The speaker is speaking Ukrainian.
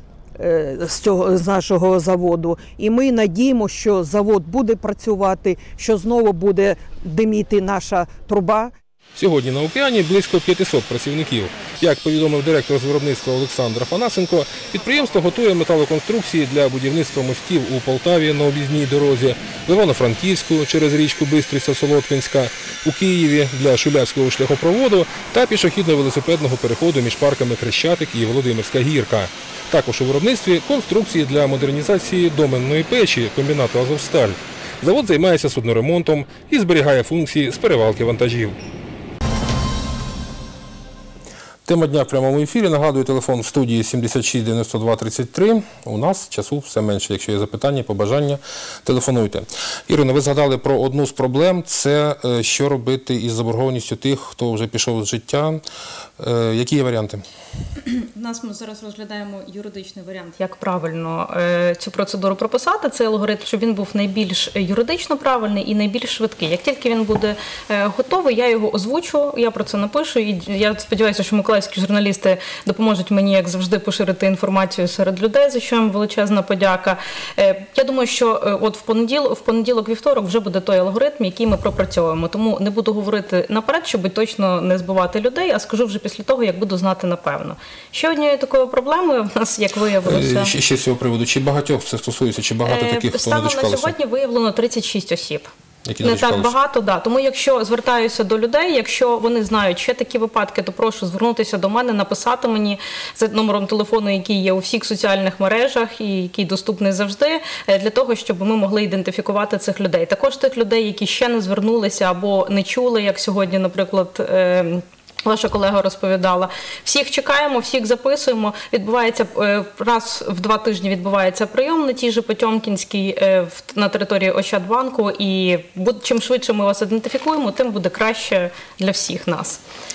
е, з цього з нашого заводу. І ми надіємо, що завод буде працювати, що знову буде диміти наша труба. Сьогодні на океані близько 500 працівників. Як повідомив директор з виробництва Олександр Афанасенко, підприємство готує металоконструкції для будівництва мостів у Полтаві на об'їзній дорозі, в Івано-Франківську через річку Бистриця Солотвинська, у Києві для Шулявського шляхопроводу та пішохідно-велосипедного переходу між парками Хрещатик і Володимирська гірка. Також у виробництві конструкції для модернізації доменної печі комбінату Азовсталь. Завод займається судноремонтом і зберігає функції з перевалки вантажів. Тема дня в прямому ефірі. Нагадую, телефон в студії 76 92 33. У нас часу все менше. Якщо є запитання, побажання, телефонуйте. Ірино, ви згадали про одну з проблем це е, що робити із заборгованістю тих, хто вже пішов з життя. Е, Які є варіанти? У нас ми зараз розглядаємо юридичний варіант, як правильно е, цю процедуру прописати. Цей алгоритм, щоб він був найбільш юридично правильний і найбільш швидкий. Як тільки він буде е, готовий, я його озвучу, я про це напишу. І я сподіваюся, що миколаївські журналісти допоможуть мені, як завжди, поширити інформацію серед людей, за що їм величезна подяка. Я думаю, що от в понеділок, в понеділок, вівторок вже буде той алгоритм, який ми пропрацьовуємо. Тому не буду говорити наперед, щоб точно не збивати людей, а скажу вже після того, як буду знати напевно. Ще однією такою проблемою в нас, як виявилося, Е, Ще, ще з цього приводу. Чи багатьох це стосується, чи багато е, таких, хто не станом на сьогодні виявлено 36 осіб. Які не так багато, да. Тому якщо звертаюся до людей, якщо вони знають ще такі випадки, то прошу звернутися до мене, написати мені за номером телефону, який є у всіх соціальних мережах і який доступний завжди, е, для того, щоб ми могли ідентифікувати цих людей. Також тих людей, які ще не звернулися або не чули, як сьогодні, наприклад. Ваша колега розповідала. Всіх чекаємо, всіх записуємо. Відбувається е, раз в два тижні відбувається прийом на тій же Потьомкінській е, на території Ощадбанку. І чим швидше ми вас ідентифікуємо, тим буде краще для всіх нас.